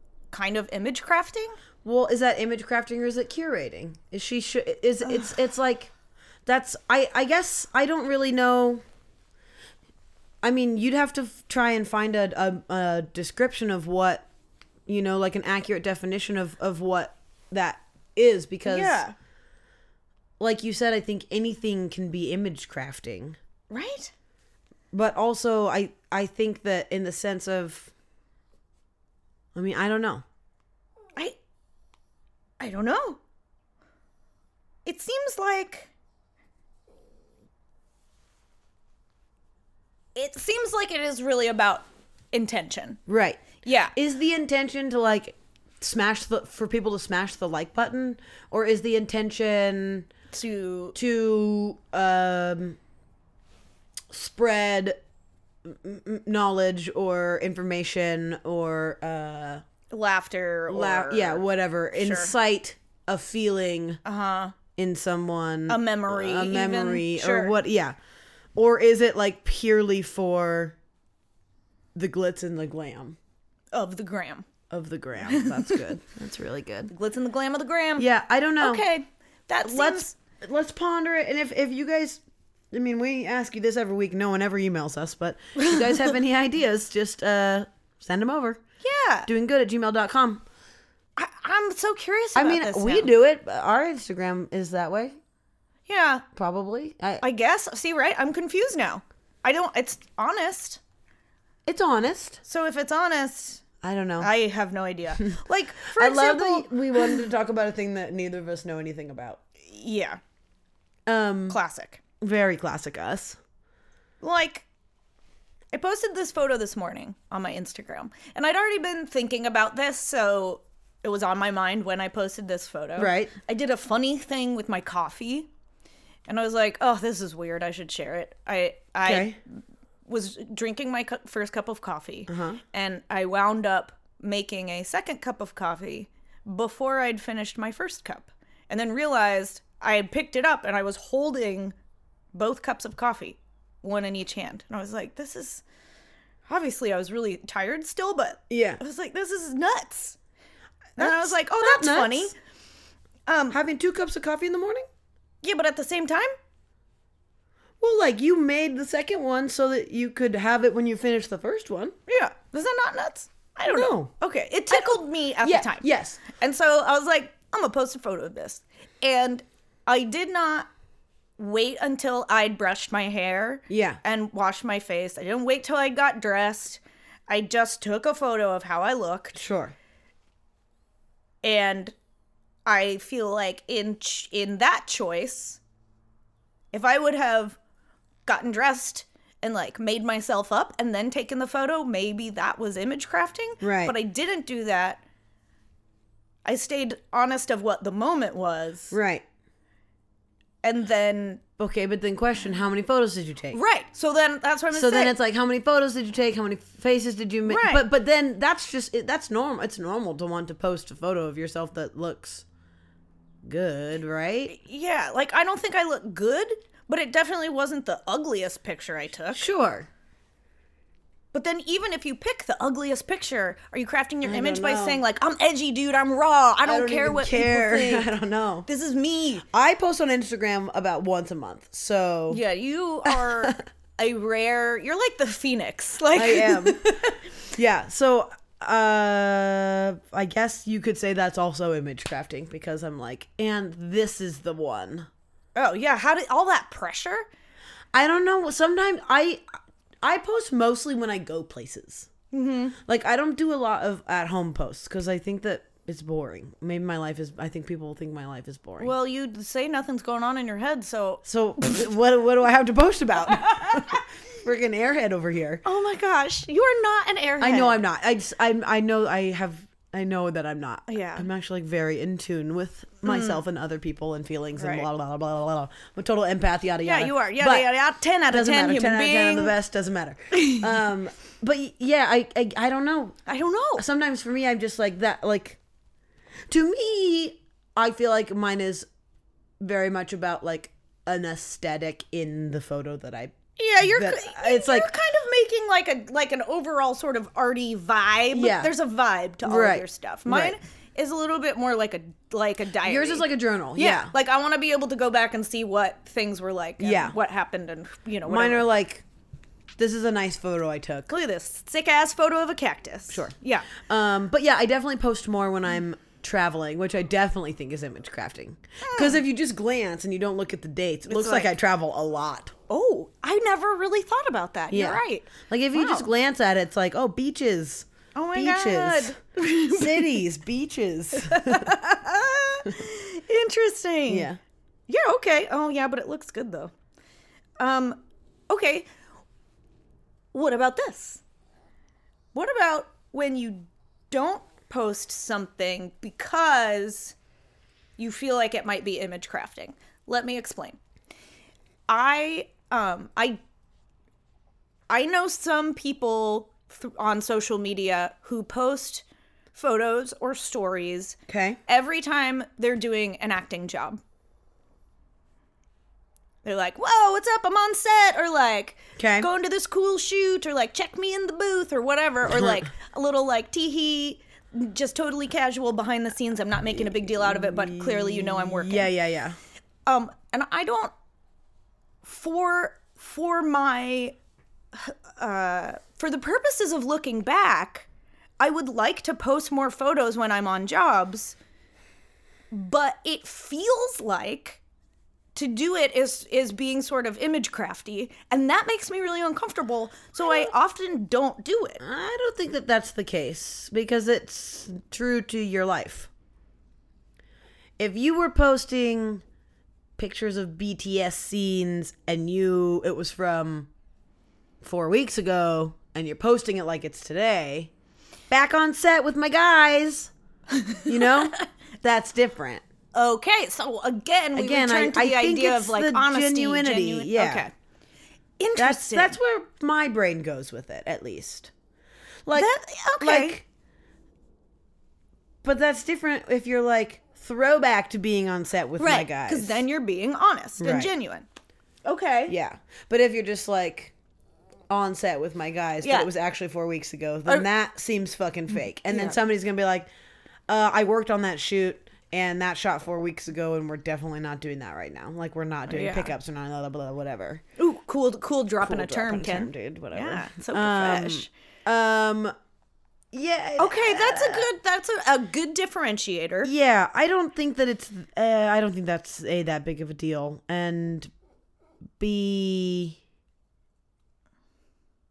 kind of image crafting Well, is that image crafting or is it curating? Is she sh- is it's it's like that's I I guess I don't really know I mean, you'd have to f- try and find a, a a description of what you know, like an accurate definition of of what that is because like you said I think anything can be image crafting. right but also i i think that in the sense of i mean i don't know I I don't know. It seems like it seems like it is really about intention. right Yeah. is the intention to like smash the for people to smash the like button or is the intention to to um spread m- m- knowledge or information or uh laughter or la- yeah whatever incite a feeling uh-huh. in someone A memory a even. memory Sure. or what yeah or is it like purely for the glitz and the glam of the gram. of the gram that's good that's really good Glitz and the glam of the gram. yeah i don't know Okay. That seems let's let's ponder it and if if you guys i mean we ask you this every week no one ever emails us but if you guys have any ideas just uh send them over yeah. doing good at gmail.com I, I'm so curious i about mean this we now. do it but our instagram is that way Yeah. probably I, I guess see right? I'm confused now. I don't it's honest. it's honest So if it's honest, i don't know I have no idea. Like, for I love example, that we wanted to talk about a thing that neither of us know anything about. yeah, Um, classic. very classic us. Like, I posted this photo this morning on my Instagram, and I'd already been thinking about this, so it was on my mind when I posted this photo. Right. I did a funny thing with my coffee, and I was like, "Oh, this is weird. I should share it." I I Okay. was drinking my cu- first cup of coffee, Uh-huh. and I wound up making a second cup of coffee before I'd finished my first cup, and then realized I had picked it up and I was holding both cups of coffee, one in each hand, and I was like, "This is." Obviously, I was really tired still, but Yeah. I was like, "This is nuts." and I was like, "Oh, Not that's nuts. funny." Um, Having two cups of coffee in the morning? yeah, but at the same time, Well, like you made the second one so that you could have it when you finish the first one. yeah, is that not nuts? I don't know. Okay, it tickled me at Yeah, the time. yes. And so I was like, I'm gonna post a photo of this. And I did not wait until I'd brushed my hair. Yeah. And washed my face. I didn't wait till I got dressed. I just took a photo of how I looked. Sure. And I feel like in ch- in that choice, if I would have gotten dressed and like made myself up and then taken the photo, maybe that was image crafting. Right. But I didn't do that. I stayed honest of what the moment was. Right. and then Okay, but then question: How many photos did you take? right. So then that's what I'm So saying. then it's like, how many photos did you take? How many faces did you make? Right. But but then that's just it, that's normal. It's normal to want to post a photo of yourself that looks good, right? yeah, like I don't think I look good, but it definitely wasn't the ugliest picture I took. Sure. But then even if you pick the ugliest picture, are you crafting your image don't by know. saying like I'm edgy, dude, I'm raw, I don't, care even what people I think. don't know. This is me. I post on Instagram about once a month, so Yeah, you are a rare. You're like the phoenix. Like I am. yeah, so Uh, I guess you could say that's also image crafting because I'm like, and this is the one. Oh yeah, how did all that pressure? I don't know. Sometimes I I post mostly when I go places. Mm-hmm. Like I don't do a lot of at home posts because I think that it's boring. Maybe my life is. I think people think my life is boring. Well, you say nothing's going on in your head, so so what what do I have to post about? Freaking airhead over here. oh my gosh, you are not an airhead. I know I'm not. I just, I'm I know I have. I know that I'm not. Yeah. Hmm. I'm actually like very in tune with myself and other people and feelings Right. and blah blah blah blah blah. blah. I'm a total empath. Yada Yeah, yada. you are. Yeah, But- yeah, yeah. Ten out of doesn't ten matter. human Ten out of ten, I'm being. the best. Doesn't matter. Um, but y- yeah, I, I I don't know. I don't know. Sometimes for me, I'm just like that. Like to me, I feel like mine is very much about like an aesthetic in the photo that I. Yeah, you're. that- it's it's like like- kind of making like a like an overall sort of arty vibe. Yeah. there's a vibe to all of Right. your stuff. Mine Right. is a little bit more like a like a diary. Yours is like a journal. yeah, Yeah. like I want to be able to go back and see what things were like. and Yeah. what happened and you know. mine whatever. are like, this is a nice photo I took. Look at this sick ass photo of a cactus. Sure. Yeah. Um, but yeah, I definitely post more when I'm traveling, which I definitely think is image crafting. Because if you just glance and you don't look at the dates, it looks like, Ah. like- I travel a lot. Oh, I never really thought about that. You're right. Like if you just Wow. glance at it, it's like, oh, beaches. Oh my beaches. Cities, beaches. Interesting. Yeah. Yeah, okay. Oh yeah, but it looks good though. Um okay. What about this? What about when you don't post something because you feel like it might be image crafting? Let me explain. I um I I know some people th- on social media who post photos or stories Okay. every time they're doing an acting job. They're like, whoa, what's up? I'm on set. Or like, Okay. going to this cool shoot. Or like, check me in the booth or whatever. Or like, a little like, tee hee, just totally casual behind the scenes. I'm not making a big deal out of it, but clearly you know I'm working. Yeah, yeah, yeah. Um, and I don't, for, for my, uh, for the purposes of looking back, I would like to post more photos when I'm on jobs but it feels like to do it is is being sort of image crafty and that makes me really uncomfortable so i often don't do it I don't think that that's the case because it's true to your life. If you were posting pictures of BTS scenes and you it was from 4 weeks ago and you're posting it like it's today, back on set with my guys, you know? that's different. okay so again we Again, return I- to I the think idea it's of like the honesty genuinity, genuine- yeah. okay That's interesting that's where my brain goes with it, at least. Like That- okay. like- but that's different if you're like throwback to being on set with my right guys. because then you're being honest and Right. genuine okay yeah. But if you're just like on set with my guys, Yeah. but it was actually four weeks ago, then Or- Mm-hmm. that seems fucking fake. And Yeah. then somebody's gonna be like, uh, "I worked on that shoot." And that shot four weeks ago, and we're definitely not doing that right now. Like we're not doing Yeah. pickups or not blah blah blah whatever. ooh cool cool dropping Cool, a term dropping ken dude. Whatever. yeah so Um, profesh. Um, yeah. okay that's a good that's a, a good differentiator Yeah, I don't think that it's. Uh, I don't think that's a that big of a deal, and b.